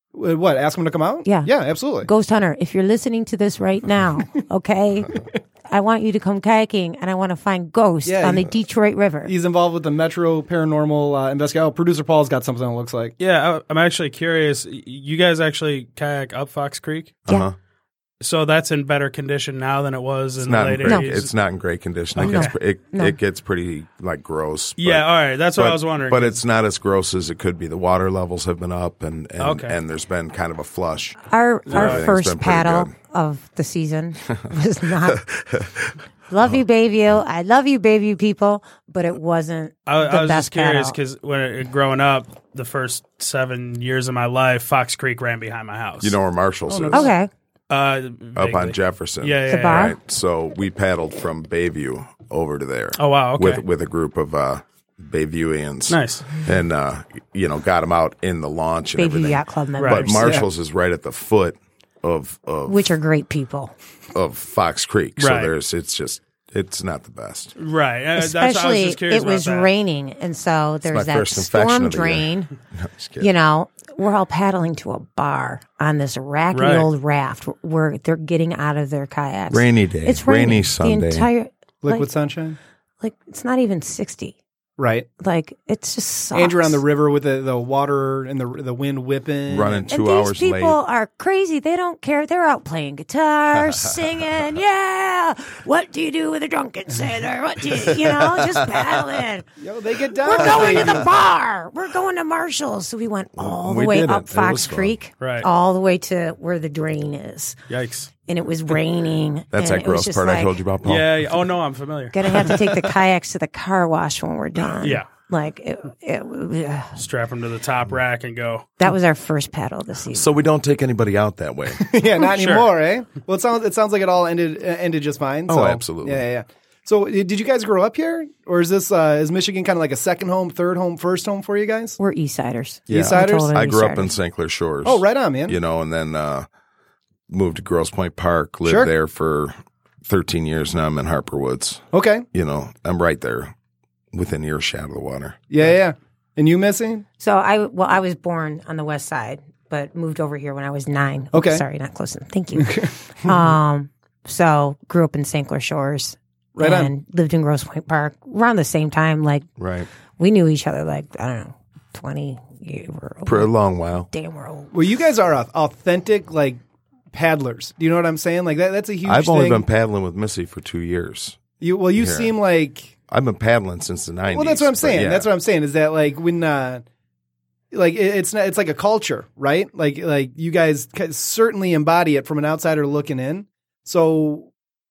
uh, what? Ask them to come out. Yeah. yeah, absolutely. Ghost Hunter, if you're listening to this right now, okay, I want you to come kayaking and I want to find ghosts Yeah, on the he- Detroit River. He's involved with the Metro Paranormal uh, Investigation. Oh, producer Paul's got something. It looks like. Yeah, I, I'm actually curious. Y- You guys actually kayak up Fox Creek, Yeah. Uh-huh. so that's in better condition now than it was in It's not the in late great, 80s. it's not in great condition. It Oh, gets no. pre- it, No. it gets pretty like gross. but- yeah, all right. That's what but- I was wondering. But it's not as gross as it could be. The water levels have been up, and and, Okay. and there's been kind of a flush. Our Yeah, our it's been first pretty paddle good. Uh-huh. of the season was not. love you, baby. you. I love you, baby you people. But it wasn't I, the I was best just curious paddle. because when it, growing up, the first seven years of my life, Fox Creek ran behind my house. You know where Marshall's Oh, is Okay, uh, up vaguely. on Jefferson. Yeah, yeah, the yeah. bar. Right. So we paddled from Bayview over to there. Oh, wow, okay. With with a group of uh, Bayviewians. Nice. And uh, you know, got them out in the launch and baby everything. yacht club members, But Marshalls is right at the foot of of, which are great people, of Fox Creek. So Right. there's it's just it's not the best. Right. Uh, that's- I was just especially curious it about was that. raining, and so my there's that first infection storm of the year. drain. Just kidding. you know, we're all paddling to a bar on this racky Right. old raft where they're getting out of their kayaks. Rainy day. It's Rainy raining. Sunday. The entire Liquid like, sunshine. like it's not even sixty. right? Like it's just sucks. And you're on the river with the, the water and the the wind whipping. running And two these hours people late. are crazy. They don't care. They're out playing guitar, singing. Yeah. What do you do with a drunken sailor? What do you, you know, just paddling. Yo, they get down. We're going to baby. the bar. We're going to Marshall's. So we went all the We way did up it. It Fox was fun. Creek, Right. all the way to where the drain is. Yikes. And it was raining. That's and that it was gross just part I like, told you about, Paul. Yeah. yeah. Oh no, I'm familiar. Gonna have to take the kayaks to the car wash when we're done. Yeah. Like it, it, ugh. Strap them to the top rack and go. that was our first paddle this season. So we don't take anybody out that way. yeah, not anymore, eh? Well, it sounds it sounds like it all ended uh, ended just fine. Oh, so- absolutely. Yeah, yeah. yeah. So, i- did you guys grow up here, or is this uh, is Michigan kind of like a second home, third home, first home for you guys? we're East Siders. Yeah. Eastsiders? I grew up in St. Clair Shores. Oh, right on, man. You know, and then uh, moved to Gross Point Park, lived Sure. there for 13 years. Now I'm in Harper Woods. Okay. You know, I'm right there within earshot of the water. Yeah, yeah. And you missing? So I well, I was born on the west side, but moved over here when I was nine. Okay. sorry, not close enough. Thank you. um, so grew up in St. Clair Shores, Right on. and lived in Grosse Pointe Park around the same time. Like Right. we knew each other, like I don't know, twenty years. We're old. For a long while. Damn, we're old. Well, you guys are au- authentic, like paddlers. Do you know what I'm saying? Like that, that's a huge. I've thing. only been paddling with Missy for two years. You, well, you seem like. I've been paddling since the 90s. Well, that's what I'm but saying. yeah. That's what I'm saying is that like when. Uh, like it- it's not, it's like a culture, right? Like like you guys ca- certainly embody it from an outsider looking in. So,